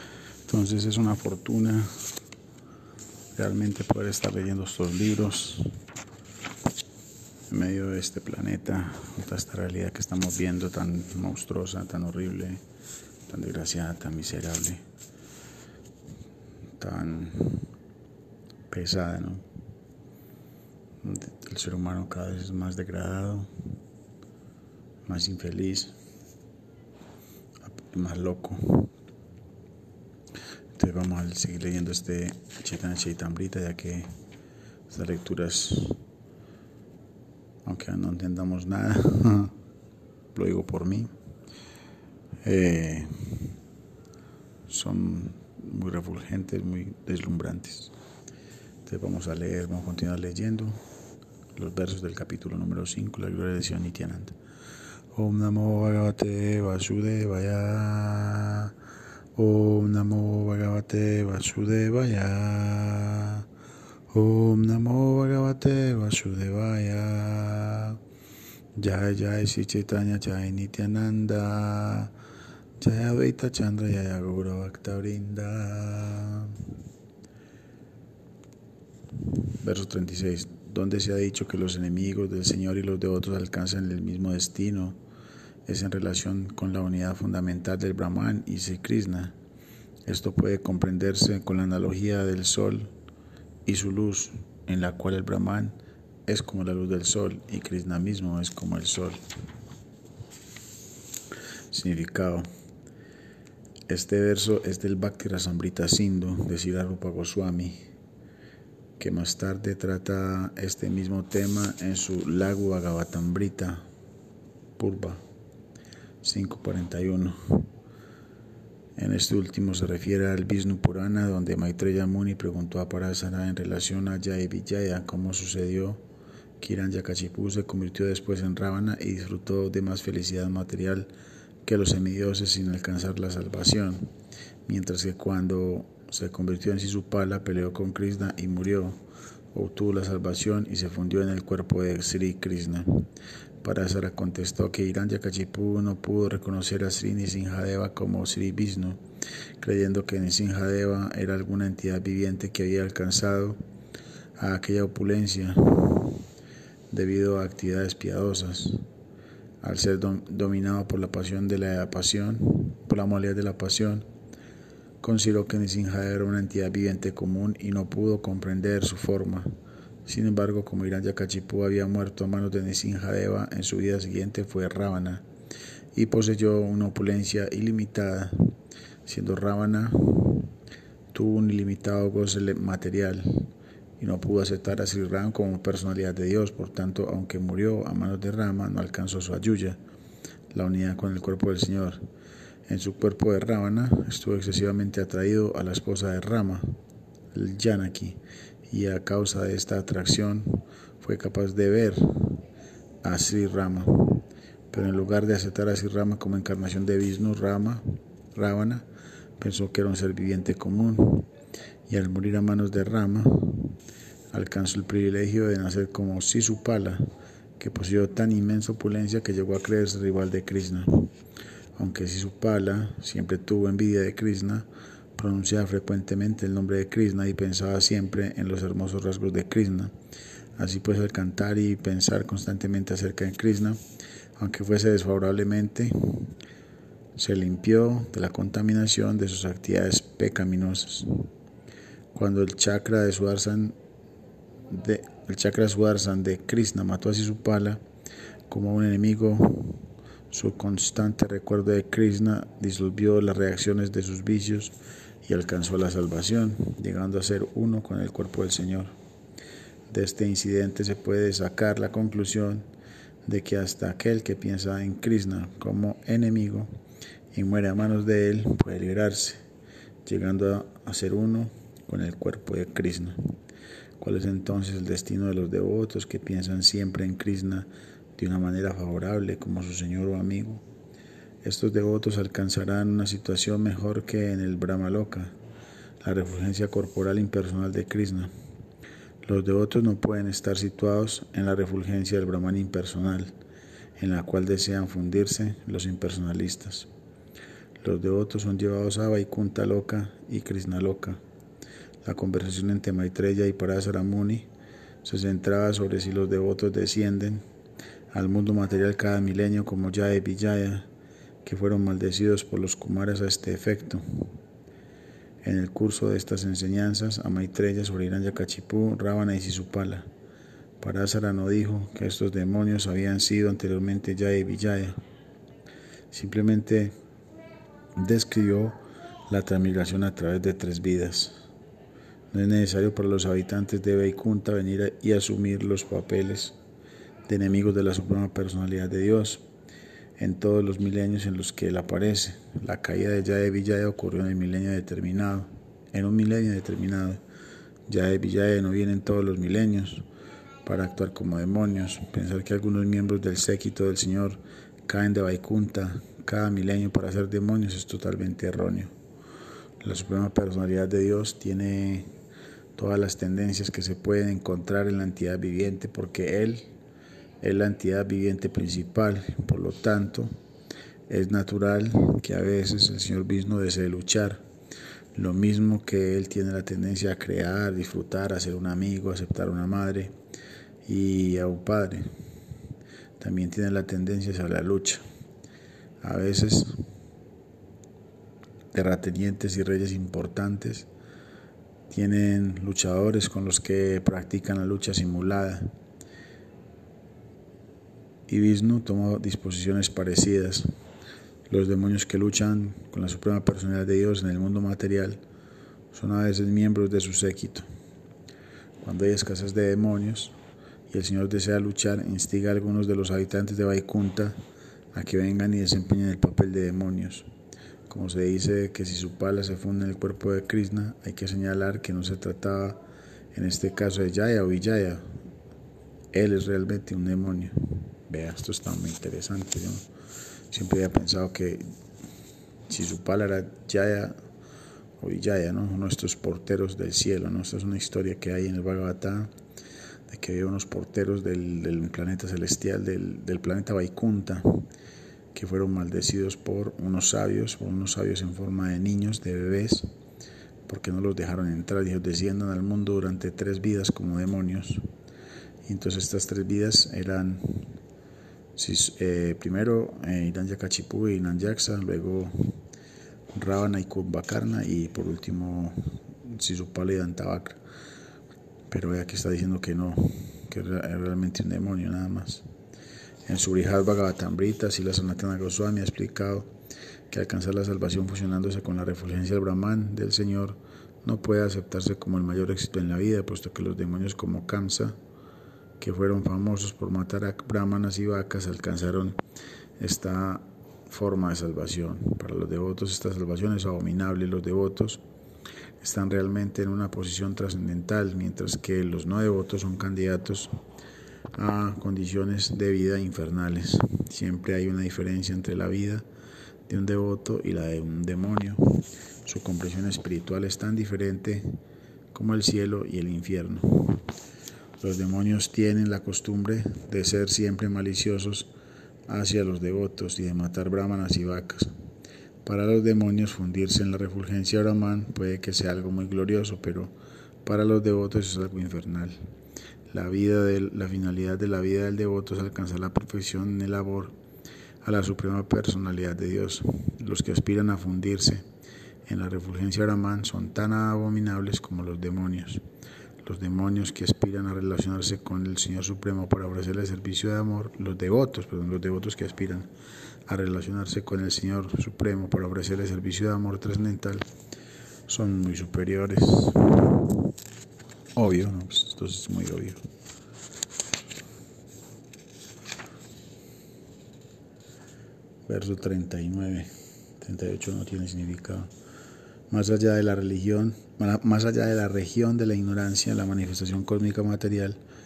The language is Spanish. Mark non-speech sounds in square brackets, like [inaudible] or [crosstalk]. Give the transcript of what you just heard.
Entonces es una fortuna realmente poder estar leyendo estos libros en medio de este planeta, de esta realidad que estamos viendo tan monstruosa, tan horrible, tan desgraciada, tan miserable, tan pesada, ¿no? El ser humano cada vez es más degradado, más infeliz más loco. Entonces vamos a seguir leyendo este Chaitanya Chaitambrita, ya que estas lecturas, aunque no entendamos nada, [laughs] lo digo por mí, eh, son muy refulgentes, muy deslumbrantes. Entonces vamos a leer, vamos a continuar leyendo los versos del capítulo número 5, la gloria de Sion. Om Namo Bhagavate Vasudevaya. Om Namo Bhagavate Vasudevaya. Om Namo Bhagavate Vasudevaya. Jai Jai Sri Chaitanya Jai Nityananda. Jai Advaita Chandra Jai Gaura Bhakta Vrinda. Verso 36 donde se ha dicho que los enemigos del Señor y los de otros alcanzan el mismo destino, es en relación con la unidad fundamental del Brahman y Sri Krishna. Esto puede comprenderse con la analogía del sol y su luz, en la cual el Brahman es como la luz del sol y Krishna mismo es como el sol. Significado. Este verso es del Bhakti Rasamrita Sindhu de Sri Rupa Goswami que más tarde trata este mismo tema en su Lago Bhagavatambrita Purva 541. En este último se refiere al Vishnu Purana, donde Maitreya Muni preguntó a Parasara en relación a Jaya Vijaya cómo sucedió que Yakashipu se convirtió después en Ravana y disfrutó de más felicidad material que los semidioses sin alcanzar la salvación, mientras que cuando se convirtió en Sisupala, peleó con Krishna y murió. Obtuvo la salvación y se fundió en el cuerpo de Sri Krishna. Parasara contestó que Hiranyakashipu no pudo reconocer a Sri Nisinjadeva como Sri Vishnu, creyendo que Nisinjadeva era alguna entidad viviente que había alcanzado a aquella opulencia debido a actividades piadosas. Al ser dominado por la pasión de la pasión, por la molestia de la pasión, Consideró que Nisinjadeva era una entidad viviente común y no pudo comprender su forma. Sin embargo, como Hiranyakashipu había muerto a manos de Nisinjadeva, en su vida siguiente fue Ravana y poseyó una opulencia ilimitada. Siendo Ravana, tuvo un ilimitado goce material y no pudo aceptar a Sri Ram como personalidad de Dios. Por tanto, aunque murió a manos de Rama, no alcanzó su ayuya, la unidad con el cuerpo del Señor. En su cuerpo de Ravana estuvo excesivamente atraído a la esposa de Rama, el Janaki, y a causa de esta atracción fue capaz de ver a Sri Rama. Pero en lugar de aceptar a Sri Rama como encarnación de Vishnu, Rama, Ravana, pensó que era un ser viviente común y al morir a manos de Rama alcanzó el privilegio de nacer como Sisupala, que poseyó tan inmensa opulencia que llegó a creerse rival de Krishna aunque Sisupala siempre tuvo envidia de Krishna, pronunciaba frecuentemente el nombre de Krishna y pensaba siempre en los hermosos rasgos de Krishna. Así pues, al cantar y pensar constantemente acerca de Krishna, aunque fuese desfavorablemente, se limpió de la contaminación de sus actividades pecaminosas. Cuando el chakra de Sudarsan de, el chakra de Krishna mató a Sisupala como un enemigo su constante recuerdo de Krishna disolvió las reacciones de sus vicios y alcanzó la salvación, llegando a ser uno con el cuerpo del Señor. De este incidente se puede sacar la conclusión de que hasta aquel que piensa en Krishna como enemigo y muere a manos de él puede liberarse, llegando a ser uno con el cuerpo de Krishna. ¿Cuál es entonces el destino de los devotos que piensan siempre en Krishna de una manera favorable como su Señor o amigo. Estos devotos alcanzarán una situación mejor que en el Brahmaloka, la refulgencia corporal impersonal de Krishna. Los devotos no pueden estar situados en la refulgencia del Brahman impersonal, en la cual desean fundirse los impersonalistas. Los devotos son llevados a Vaikunta Loka y Krishna Loka. La conversación entre Maitreya y Parasara Muni se centraba sobre si los devotos descienden al mundo material cada milenio como Jaya y Vijaya, que fueron maldecidos por los Kumaras a este efecto. En el curso de estas enseñanzas, a Maitreya sobre Hiranyakashipu, Ravana y Sisupala, Parasara no dijo que estos demonios habían sido anteriormente Jaya y Vijaya. Simplemente describió la transmigración a través de tres vidas. No es necesario para los habitantes de Vaikunta venir y asumir los papeles de enemigos de la Suprema Personalidad de Dios en todos los milenios en los que Él aparece. La caída de Yaya Villaya ocurrió en el milenio determinado, en un milenio determinado. Yaya Villaya no viene en todos los milenios para actuar como demonios. Pensar que algunos miembros del séquito del Señor caen de Vaikunta cada milenio para ser demonios es totalmente erróneo. La Suprema Personalidad de Dios tiene todas las tendencias que se pueden encontrar en la entidad viviente porque Él es la entidad viviente principal. Por lo tanto, es natural que a veces el señor Vishnu desee luchar. Lo mismo que él tiene la tendencia a crear, disfrutar, a ser un amigo, aceptar a una madre y a un padre. También tiene la tendencia hacia la lucha. A veces terratenientes y reyes importantes tienen luchadores con los que practican la lucha simulada y Vishnu tomó disposiciones parecidas. Los demonios que luchan con la suprema personalidad de Dios en el mundo material son a veces miembros de su séquito. Cuando hay escasez de demonios y el Señor desea luchar, instiga a algunos de los habitantes de Vaikunta a que vengan y desempeñen el papel de demonios. Como se dice que si su pala se funde en el cuerpo de Krishna, hay que señalar que no se trataba en este caso de Jaya o Vijaya. Él es realmente un demonio. Vea, esto está muy interesante. Yo siempre había pensado que si su pala era Jaya o Vijaya, ¿no? uno de estos porteros del cielo. ¿no? Esta es una historia que hay en el Bhagavatam de que había unos porteros del, planeta celestial, del, del, planeta Vaikunta, que fueron maldecidos por unos sabios, por unos sabios en forma de niños, de bebés, porque no los dejaron entrar. Ellos desciendan al mundo durante tres vidas como demonios. Y entonces estas tres vidas eran eh, primero eh, Yakachipú y Nanjaksa, luego Ravana y Kumbhakarna y por último Sisupala y Dantavakra. Pero aquí está diciendo que no, que es realmente un demonio nada más. En su Bhagavatamrita, la Sanatana Goswami ha explicado que alcanzar la salvación fusionándose con la refulgencia del Brahman del Señor no puede aceptarse como el mayor éxito en la vida, puesto que los demonios como Kamsa, que fueron famosos por matar a brahmanas y vacas, alcanzaron esta forma de salvación. Para los devotos esta salvación es abominable. Los devotos están realmente en una posición trascendental, mientras que los no devotos son candidatos a condiciones de vida infernales. Siempre hay una diferencia entre la vida de un devoto y la de un demonio. Su comprensión espiritual es tan diferente como el cielo y el infierno. Los demonios tienen la costumbre de ser siempre maliciosos hacia los devotos y de matar brahmanas y vacas. Para los demonios fundirse en la refulgencia brahman puede que sea algo muy glorioso, pero para los devotos es algo infernal. La, vida la finalidad de la vida del devoto es alcanzar la perfección en el amor a la suprema personalidad de Dios. Los que aspiran a fundirse en la refulgencia brahman son tan abominables como los demonios. Los demonios que aspiran a relacionarse con el Señor Supremo para ofrecerle servicio de amor, los devotos, perdón, los devotos que aspiran a relacionarse con el Señor Supremo para ofrecerle servicio de amor trascendental, son muy superiores. Obvio, ¿no? Pues esto es muy obvio. Verso 39, 38 no tiene significado. Más allá de la religión, más allá de la región de la ignorancia, la manifestación cósmica material,